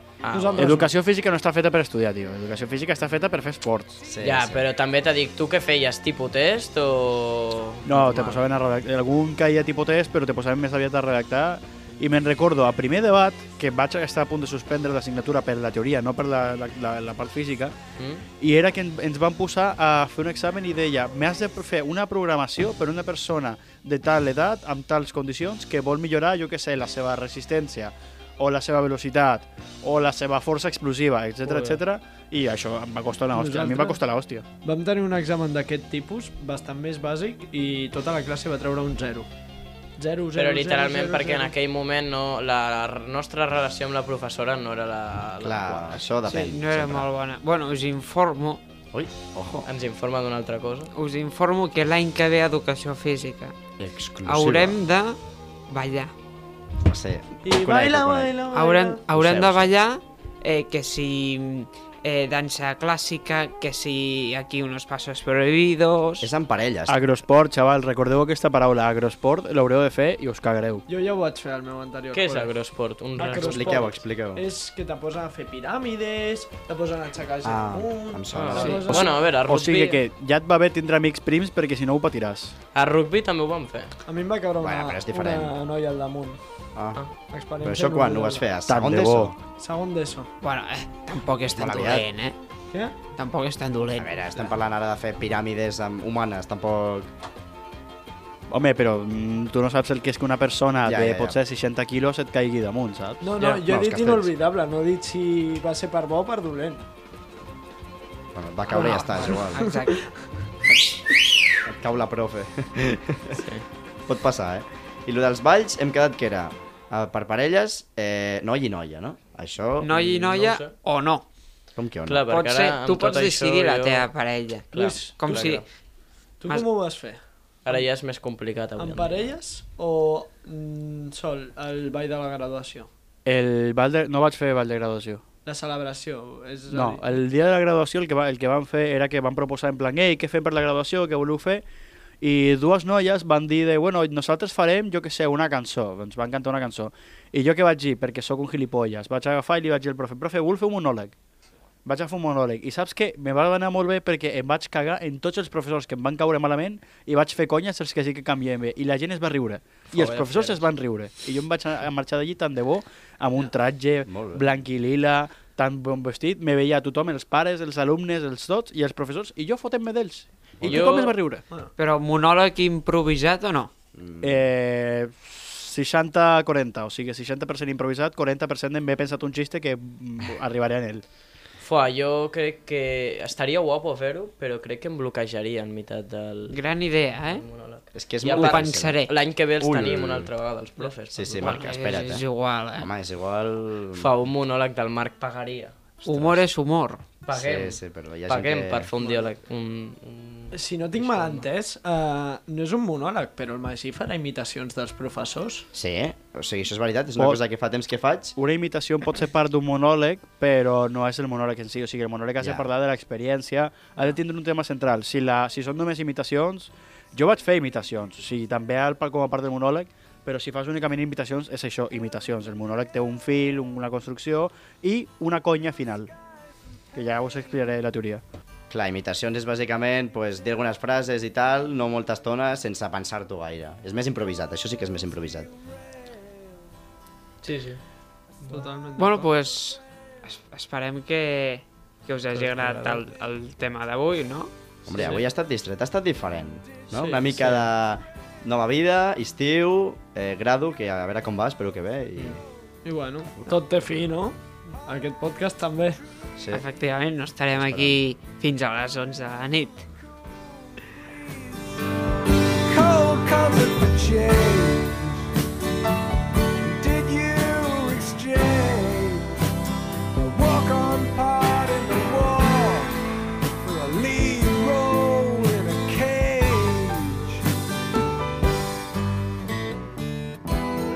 Ah, Nosaltres- val. educació física no està feta per estudiar, tio. Educació física està feta per fer esports. Sí, ja, sí. però també t'ha dit, tu què feies, tipus test o... No, te posaven a redactar. Algun caia tipus test, però te posaven més aviat a redactar. I me'n recordo, a primer debat, que vaig estar a punt de suspendre l'assignatura per la teoria, no per la, la, la, la part física, Mm? i era que en- ens van posar a fer un examen i deia m'has de fer una programació per una persona de tal edat, amb tals condicions, que vol millorar, jo que sé, la seva resistència, o la seva velocitat, o la seva força explosiva, etc Joder. etc. I això em va costar una hòstia. A mi em va costar la hòstia. Vam tenir un examen d'aquest tipus, bastant més bàsic, i tota la classe va treure un 0. 0, 0, Però literalment perquè en aquell moment no, la, la nostra relació amb la professora no era la... la Clar, això depèn. No era sempre. molt bona. Bueno, us informo, Ui, ojo. Ens informa d'una altra cosa. us informo que l'any que ve a Educació Física Exclusiva. haurem de ballar. Sí. I Conec, baila, ho conec. baila, Ah, baila. Haurem, haurem Ho sé, de ho sé. ballar eh, que si eh, dansa clàssica, que si aquí unos pasos prohibidos... És en parelles. Ah, Agrosport, xaval, recordeu aquesta paraula, agrosport, l'haureu de fer i us cagareu. Jo ja ho vaig fer al meu anterior Què és col·legi. agrosport? Un Acro- res- Expliqueu, expliqueu. És que te posen a fer piràmides, te posen a aixecar gent Ah, amunt... em sona. te Sí. posen- Bueno, a veure, a O rugby, sigui que ja et va bé tindre amics prims perquè si no ho patiràs. a rugby també ho vam fer. A mi em va caure una, Bueno, però és diferent. una noia al damunt. Ah. Experiència Però això quan ho vas fer? A Tant segon de bo. d'ESO? Segon d'ESO. Bueno, eh, tampoc és tan Molt aviat. dolent, eh? Què? Tampoc és tan A dolent. veure, estem parlant ara de fer piràmides amb humanes, tampoc... Home, però mm, tu no saps el que és que una persona Ja, de ja, ja. potser 60 quilos et caigui damunt, saps? No, no, Ja, no, jo he els dit castells. inolvidable, no he dit si va ser per bo o per dolent. Bueno, et va caure i Ah. ja està, és igual. Exacte. Et cau la profe. Pot passar, eh? I lo dels balls hem quedat que era eh, per parelles, eh, noi i noia, no? Això... Noi i no ho noia sé. o no. Com que o no? Clar, perquè Pot ara ser, amb tu tot pots això decidir la jo- teva parella. Clar, Lluís, Com clar, si... clar. Tu Mas- com ho vas fer? Ara ja és més complicat avui. En en dia. parelles o mm, sol, el ball de la graduació? El ball de... No vaig fer ball de graduació. La celebració, és a No, dir, el dia de la graduació el que, va, el que van fer era que van proposar en plan, ei, què fem per la graduació, què voleu fer? I dues noies van dir de, bueno, nosaltres farem, jo que sé, una cançó. Doncs van cantar una cançó. I jo què vaig dir? Perquè sóc un gilipolles. Vaig agafar i li vaig dir al profe, profe, vull fer un monòleg. Vaig agafar un monòleg. I saps què? Me va anar molt bé perquè em vaig cagar en tots els professors que em van caure malament i vaig fer conyes els que sí que canvien bé. I la gent es va riure. I Fa els bé professors fer-ho. es van riure. I jo em vaig anar- marxar d'allí tan de bo, amb un tratge Molt bé. blanc i lila, tan bon vestit, me veia a tothom, els pares, els alumnes, els tots, i els professors, i jo fotent-me d'ells. I Jo- tothom es va riure. Però monòleg improvisat o no? Mm. Eh, 60-40, o sigui, 60% improvisat, 40% m'he pensat un xiste que mm, arribaré en ell. Fua, jo crec que estaria guapo fer-ho, però crec que em bloquejaria en meitat del Gran idea, eh? monòleg. És que és I a molt Ho part- difícil. pensaré. L'any que ve els Ui. tenim una altra vegada, els profes. Sí, sí, Bueno, Marc, espera't, És eh? igual, eh? Home, és igual... Fa un monòleg del Marc pagaria. Humor és humor. Paguem. Sí, sí, però hi ha gent Paguem que- per fer un diàleg. Un, un... si no tinc mal entès, eh, no és un monòleg, però el Magí farà imitacions dels professors. Sí, o sigui, això és veritat, és una Pot- cosa que fa temps que faig. Una imitació pot ser part d'un monòleg, però no és el monòleg en si. O sigui, el monòleg has de Ja. parlar de l'experiència, ha de tindre un tema central. Si, la, si són només imitacions, jo vaig fer imitacions, o sigui, també al- com a part del monòleg, però si fas únicament imitacions, és això, imitacions. El monòleg té un fil, una construcció i una conya final, que ja us explicaré la teoria. Clar, imitacions és bàsicament pues, dir algunes frases i tal, no molta estona, sense pensar-t'ho gaire. És més improvisat, això sí que és més improvisat. Sí, sí. Totalment. Bueno, d'acord. doncs pues, esperem que, que us hagi agradat el, el tema d'avui, no? Hombre, avui ha estat distret, ha estat diferent, no? Sí, una mica sí. de nova vida, estiu, eh, grado, que a veure com va, espero que bé. I... I bueno, tot té fi, no? Aquest podcast també. Sí. Efectivament, no estarem aquí fins a les 11 de la nit. cold comfort for change. Did you exchange a walk on part in the war for a lead role in a cage?